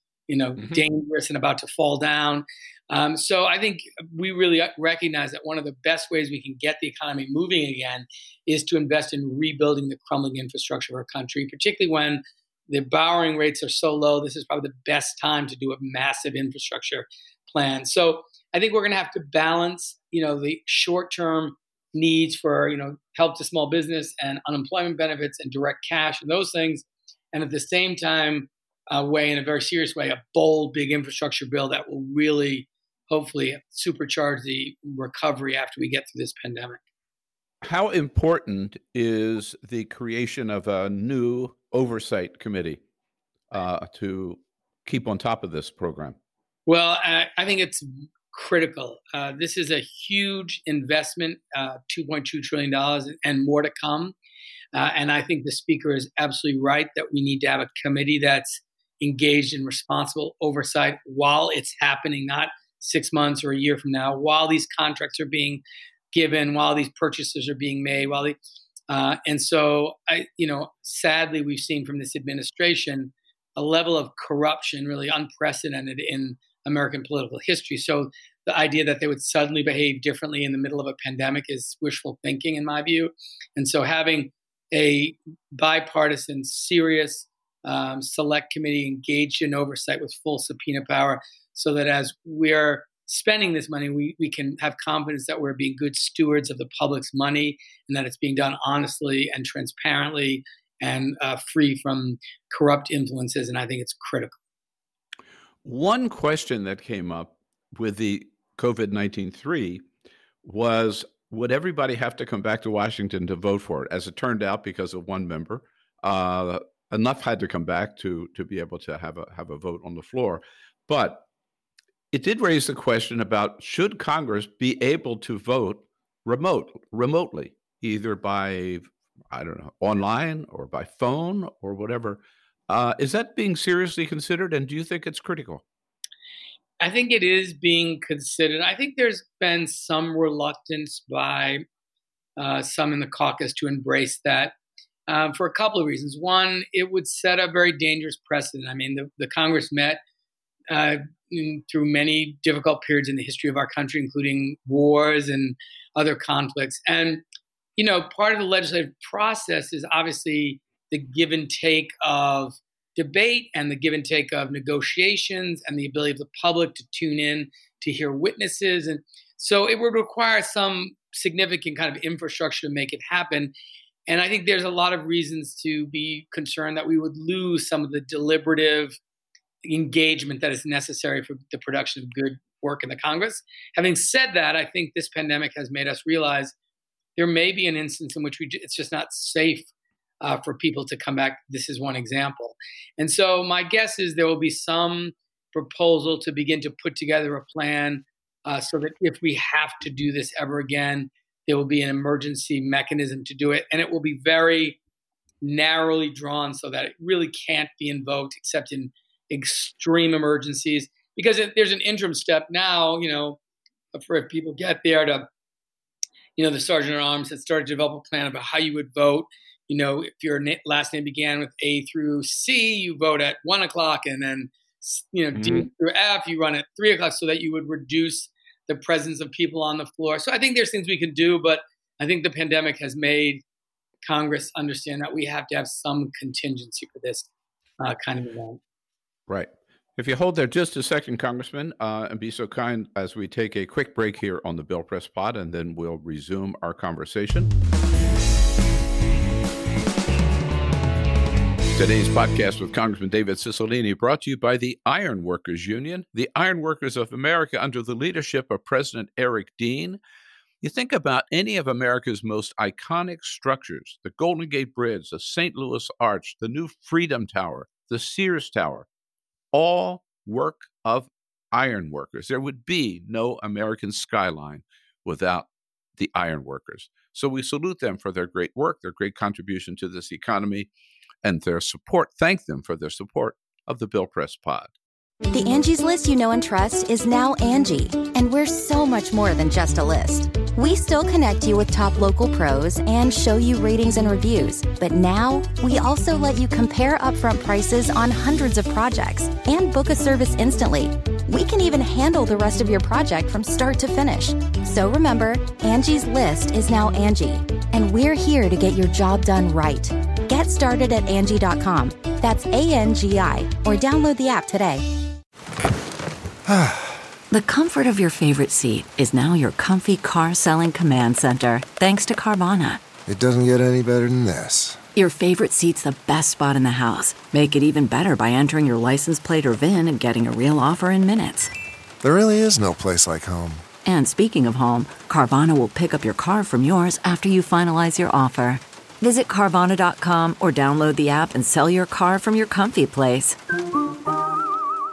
you know, mm-hmm. dangerous and about to fall down. Um, so I think we really recognize that one of the best ways we can get the economy moving again is to invest in rebuilding the crumbling infrastructure of our country, particularly when the borrowing rates are so low. This is probably the best time to do a massive infrastructure plan. So I think we're going to have to balance, you know, the short-term needs for, you know, help to small business and unemployment benefits and direct cash and those things, and at the same time uh, way, in a very serious way, a bold, big infrastructure bill that will really, hopefully, supercharge the recovery after we get through this pandemic. How important is the creation of a new oversight committee uh, to keep on top of this program? Well, I, I think it's critical. Uh, this is a huge investment, uh, $2.2 trillion and more to come. Uh, and I think the speaker is absolutely right that we need to have a committee that's engaged in responsible oversight while it's happening, not six months or a year from now, while these contracts are being given, while these purchases are being made, while they, uh, and so I, you know, sadly, we've seen from this administration a level of corruption really unprecedented in American political history. So the idea that they would suddenly behave differently in the middle of a pandemic is wishful thinking, in my view. And so having a bipartisan, serious um, select committee engaged in oversight with full subpoena power so that as we're spending this money, we, we can have confidence that we're being good stewards of the public's money and that it's being done honestly and transparently and uh, free from corrupt influences. And I think it's critical. One question that came up with the COVID 19 3 was would everybody have to come back to Washington to vote for it? As it turned out, because of one member, uh, enough had to come back to to be able to have a have a vote on the floor. But it did raise the question about should Congress be able to vote remote remotely, either by I don't know online or by phone or whatever. Uh, is that being seriously considered, and do you think it's critical? I think it is being considered. I think there's been some reluctance by uh, some in the caucus to embrace that um, for a couple of reasons. One, it would set a very dangerous precedent. I mean, the, the Congress met uh, in, through many difficult periods in the history of our country, including wars and other conflicts. And, you know, part of the legislative process is obviously the give and take of debate and the give and take of negotiations and the ability of the public to tune in to hear witnesses. And so it would require some significant kind of infrastructure to make it happen. And I think there's a lot of reasons to be concerned that we would lose some of the deliberative engagement that is necessary for the production of good work in the Congress. Having said that, I think this pandemic has made us realize there may be an instance in which we, it's just not safe uh, for people to come back. This is one example. And so my guess is there will be some proposal to begin to put together a plan uh, so that if we have to do this ever again, there will be an emergency mechanism to do it. And it will be very narrowly drawn so that it really can't be invoked except in extreme emergencies. Because there's an interim step now, you know, for if people get there to, you know, the sergeant at arms had started to develop a plan about how you would vote you know, if your last name began with A through C, you vote at one o'clock, and then you know mm-hmm. D through F, you run at three o'clock, so that you would reduce the presence of people on the floor. So I think there's things we can do, but I think the pandemic has made Congress understand that we have to have some contingency for this uh, kind of event. Right. If you hold there just a second, Congressman, uh, and be so kind as we take a quick break here on the Bill Press Pod, and then we'll resume our conversation. Today's podcast with Congressman David Cicilline brought to you by the Iron Workers Union, the Iron Workers of America under the leadership of President Eric Dean. You think about any of America's most iconic structures the Golden Gate Bridge, the St. Louis Arch, the new Freedom Tower, the Sears Tower, all work of iron workers. There would be no American skyline without the iron workers. So we salute them for their great work, their great contribution to this economy and their support. Thank them for their support of the Bill Press Pod. The Angie's list you know and trust is now Angie, and we're so much more than just a list. We still connect you with top local pros and show you ratings and reviews, but now we also let you compare upfront prices on hundreds of projects and book a service instantly. We can even handle the rest of your project from start to finish. So remember, Angie's list is now Angie, and we're here to get your job done right. Get started at Angie.com. That's A N G I, or download the app today. the comfort of your favorite seat is now your comfy car selling command center, thanks to Carvana. It doesn't get any better than this. Your favorite seat's the best spot in the house. Make it even better by entering your license plate or VIN and getting a real offer in minutes. There really is no place like home. And speaking of home, Carvana will pick up your car from yours after you finalize your offer. Visit Carvana.com or download the app and sell your car from your comfy place.